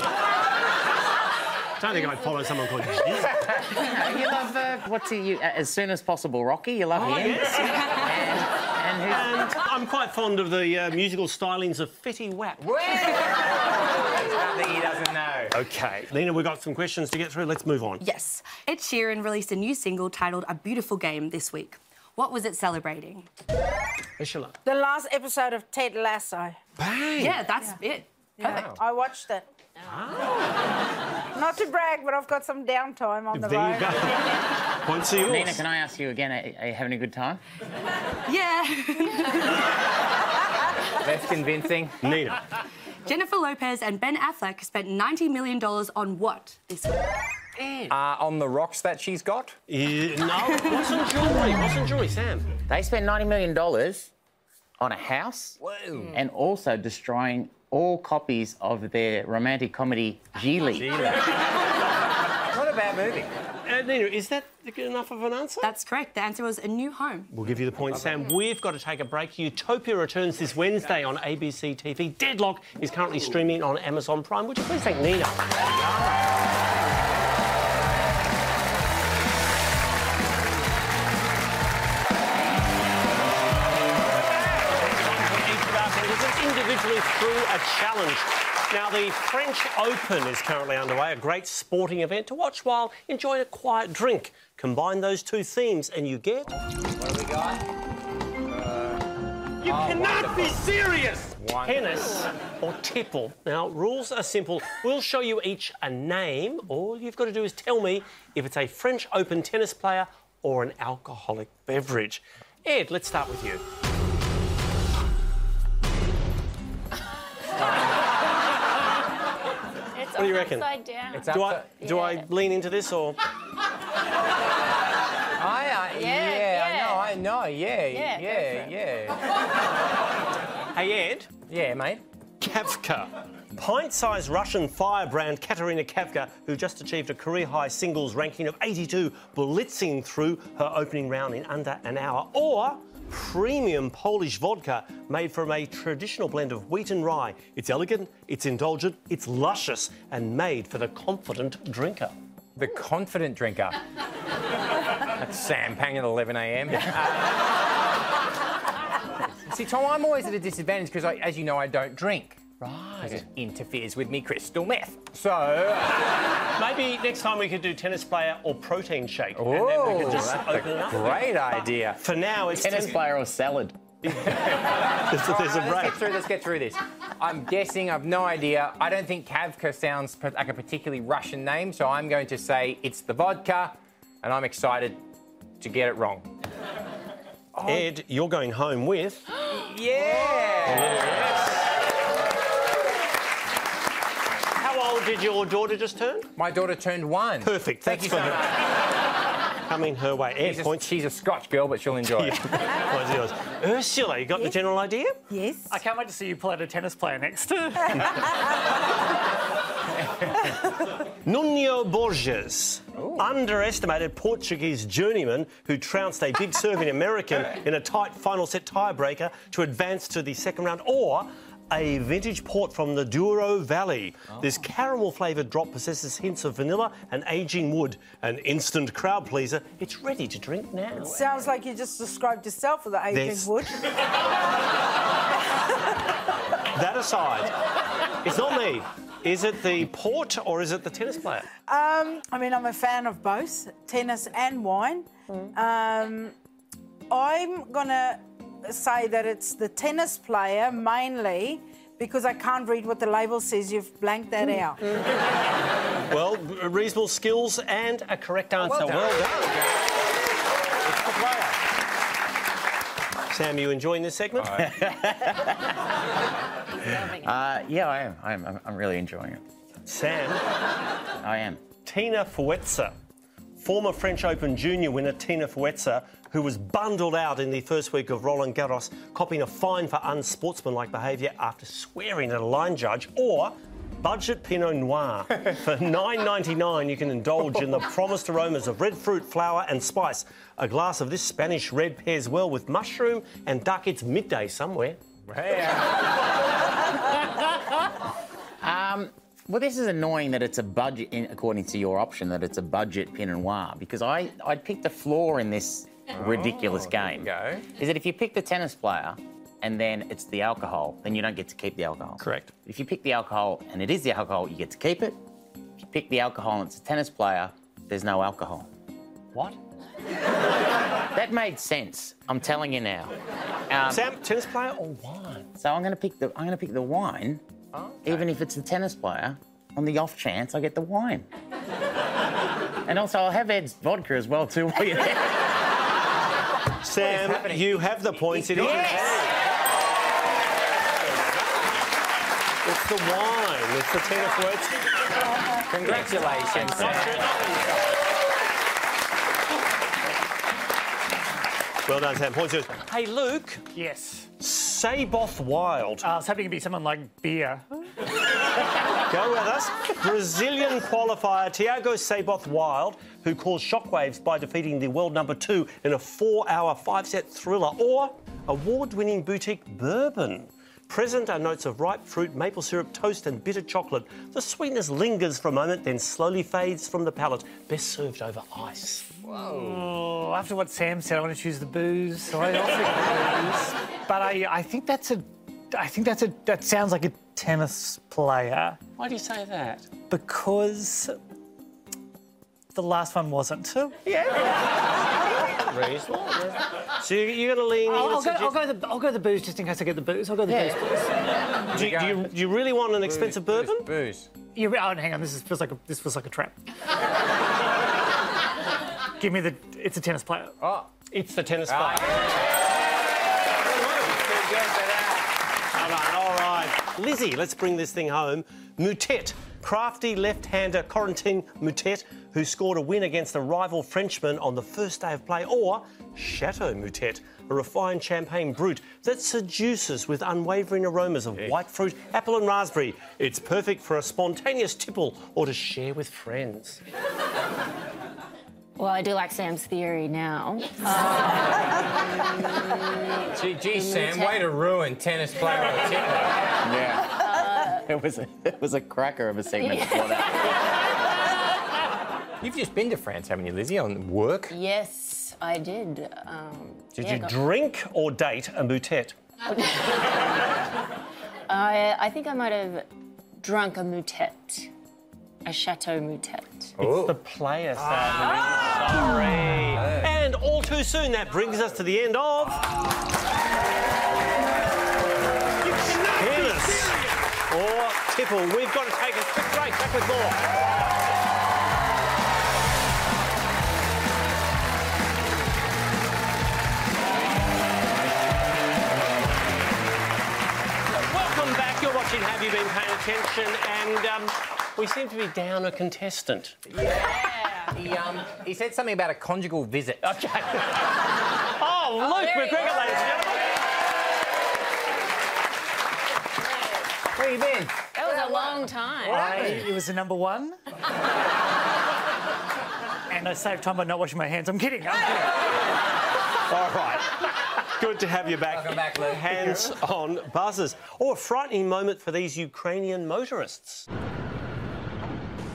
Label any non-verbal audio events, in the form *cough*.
Don't think I'd follow someone called Jizza. you love uh, what's he, you, uh, as soon as possible, Rocky. You love Oh, him. yes. and, and And I'm quite fond of the uh, musical stylings of Fetty Wap. Nothing he doesn't know. Okay, Lena, we've got some questions to get through. Let's move on. Yes. Ed Sheeran released a new single titled A Beautiful Game this week. What was it celebrating? Ursula. The last episode of Ted Lasso. Bang! Yeah, that's it. Yeah, I watched it. Not to brag, but I've got some downtime on the There road. you Points to who's... yours. Nina, can I ask you again? Are, are you having a good time? Yeah. *laughs* That's convincing. Nina. Jennifer Lopez and Ben Affleck spent $90 million on what this week? Uh, on the rocks that she's got? no, wasn't jewellery, wasn't jewellery, Sam. They spent $90 million on a house and also destroying all copies of their romantic comedy Geely. Not a bad movie. Uh, Nina, is that enough of an answer? That's correct. The answer was a new home. We'll give you the point, Sam. We've got to take a break. Utopia returns this Wednesday on ABC TV. Deadlock is currently streaming on Amazon Prime. Would you please thank Nina? Each of our contestants individually through a challenge. Now, the French Open is currently underway, a great sporting event to watch while enjoying a quiet drink. Combine those two themes and you get. What have we got? You Oh, cannot be wonderful. serious! Wonderful. Tennis or tipple. Now, rules are simple. We'll show you each a name. All you've got to do is tell me if it's a French Open tennis player or an alcoholic beverage. Ed, let's start with you. It's What do you reckon? Upside down. do I, do I lean into this or. I, I, Yeah, yeah. yeah, I know, I know, yeah, Yeah, yeah, go yeah. Hey, Ed. Yeah, mate. Kafka. Pint sized Russian firebrand Katerina Kafka, who just achieved a career high singles ranking of 82, blitzing through her opening round in under an hour. Or premium Polish vodka made from a traditional blend of wheat and rye. It's elegant, it's indulgent, it's luscious, and made for the confident drinker. The confident drinker. That's Sam Pang at 11 a.m. Uh, see, Tom, I'm always at a disadvantage because, as you know, I don't drink. Right. It interferes with me crystal meth. So. Maybe next time we could do tennis player or protein shake. and then we Oh, could just that's a open it up. great idea. For now, it's Tennis player or salad? There's a, *laughs* there's a Let's break. get through. Let's get through this. I'm guessing. I've no idea. I don't think Kavka sounds per- like a particularly Russian name, so I'm going to say it's the vodka, and I'm excited to get it wrong. Ed, you're going home with. Yeah. How old did your daughter just turn? My daughter turned one. Perfect. Thank That's you for so her. much. Coming her way. Ed, She's a, points. she's a Scotch girl, but she'll enjoy it. Points yours. Ursula, you got the general idea? Yes. I can't wait to see you pull out a tennis player *laughs* next. Nuno Borges, underestimated Portuguese journeyman who trounced a big serving American in a tight final set tiebreaker to advance to the second round, or a vintage port from the Douro Valley. This caramel flavoured drop possesses hints of vanilla and aging wood, an instant crowd pleaser. It's ready to drink now. Sounds like you just described yourself with the aging This- wood. That aside, it's not me. Is it the port or is it the tennis player? Um, I mean, I'm a fan of both tennis and wine. Um, I'm gonna say that it's the tennis player mainly because I can't read what the label says. You've blanked that out. Well, r- reasonable skills and a correct answer. Well done. Well done. Sam, are you enjoying this segment? Uh, yeah, I am. I am. I'm, I'm really enjoying it. Sam. I am. Tina Fuetza, former French Open junior winner Tina Fuetza, who was bundled out in the first week of Roland Garros, copying a fine for unsportsmanlike behaviour after swearing at a line judge, or budget Pinot Noir. for 9.99, you can indulge in the promised aromas of red fruit, flour, and spice. A glass of this Spanish red pairs well with mushroom and duck. It's midday somewhere. *laughs* uh, Um, well, this is annoying that it's a budget, in, according to your option, that it's a budget Pinot Noir because I, I picked the flaw in this ridiculous game. Is that if you pick the tennis player and then it's the alcohol, then you don't get to keep the alcohol. Correct. If you pick the alcohol and it is the alcohol, you get to keep it. If you pick the alcohol and it's a tennis player, there's no alcohol. What? that made sense. I'm telling you now. Um, Sam, tennis player or wine? So I'm going to pick the I'm going to pick the wine, even if it's the tennis player. On the off chance, I get the wine. and also, I'll have Ed's vodka as well too. *laughs* While you're there. Sam, you have the points. It is. It's the wine. It's the tennis words. Congratulations. Well done, Sam. Points yours. Hey, Luke. Yes. Saboth Wild. I was hoping it'd be someone like beer. Go with us. Brazilian qualifier Thiago Saboth Wild, who caused shockwaves by defeating the world number two in a four hour, five set thriller, or award winning boutique bourbon. Present are notes of ripe fruit, maple syrup, toast, and bitter chocolate. The sweetness lingers for a moment, then slowly fades from the palate. Best served over ice. Oh, after what Sam said, I want to choose the booze. So I also choose booze. But I, I think that's a, I think that's a, that sounds like a tennis player Why do you say that? because the last one wasn't. Reasonable. So you- you're going to lean. I'll, in I'll and go, suggest- I'll go the, I'll go the booze just in case I get the booze. I'll go the booze, please. Do you, do you, do you really want an expensive bourbon? Booze. You, oh, hang on. This is, feels like a, this feels like a trap. Give me the. It's a tennis player. Oh. It's the tennis player. All right, all right. Lizzie, let's bring this thing home. Moutet, crafty left-hander Corentin Moutet, who scored a win against a rival Frenchman on the first day of play, or Chateau Moutet, a refined champagne brut that seduces with unwavering aromas of white fruit, apple and raspberry. It's perfect for a spontaneous tipple or to share with friends. Well, I do like Sam's theory now. Gee, gee, Sam, ten- way to ruin tennis player on Tinder. yeah. *laughs* It was a, it was a cracker of a segment before that. *laughs* You've just been to France, haven't you, Lizzie, on work? yes, I did. Um, Did yeah, you got- drink or date a Moutet? I, I think I might have drunk a moutet, a chateau moutet. It's the player, Sam. Ah. Sorry. And all too soon, that brings us to the end of. Tennis or tipple. We've got to take a quick break. Back with more. Welcome back. You're watching Have You Been Paying Attention? And um, we seem to be down a contestant. He, um, he said something about a conjugal visit. *laughs* Okay. Oh, Luke McGregor, ladies and gentlemen. Where you been? That was a long time. I, it was the number one. and I saved time by not washing my hands. I'm kidding. I'm kidding. All right. Good to have you back. Welcome back, Luke. Hands on buzzers. Or a frightening moment for these Ukrainian motorists.